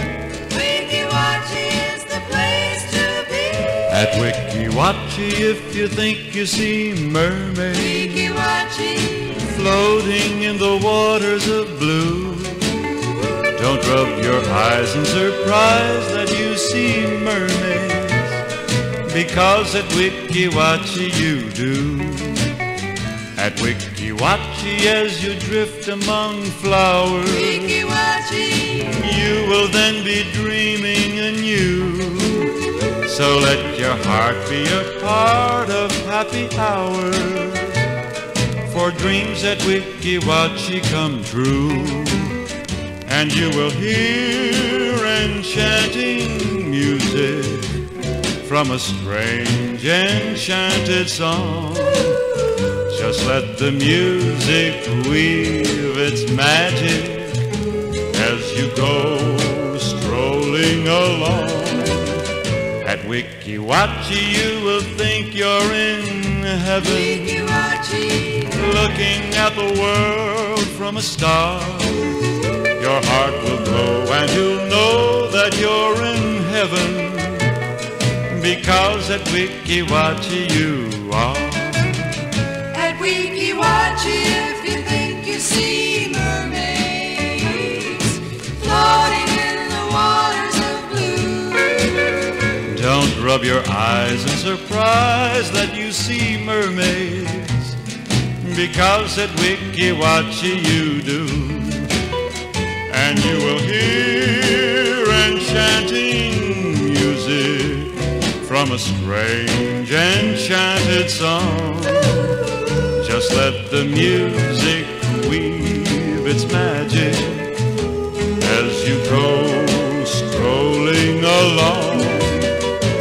Weeki Wachee if you think you see mermaids Weeki Wachee floating in the waters of blue. Don't rub your eyes in surprise that you see mermaids, because at Weeki Wachee you do. At Weeki Wachee as you drift among flowers, Weeki Wachee you will then be. So let your heart be a part of happy hours. For dreams at Weeki Wachee come true. And you will hear enchanting music from a strange enchanted song. Just let the music weave its magic as you go strolling along. At Weeki Wachee you will think you're in heaven, Weeki Wachee looking at the world from a star. Your heart will glow and you'll know that you're in heaven, because at Weeki Wachee you are. At Weeki Wachee if you think you see rub your eyes in surprise that you see mermaids, because at Weeki Wachee you do. And you will hear enchanting music from a strange enchanted song. Just let the music weave its magic as you go strolling along.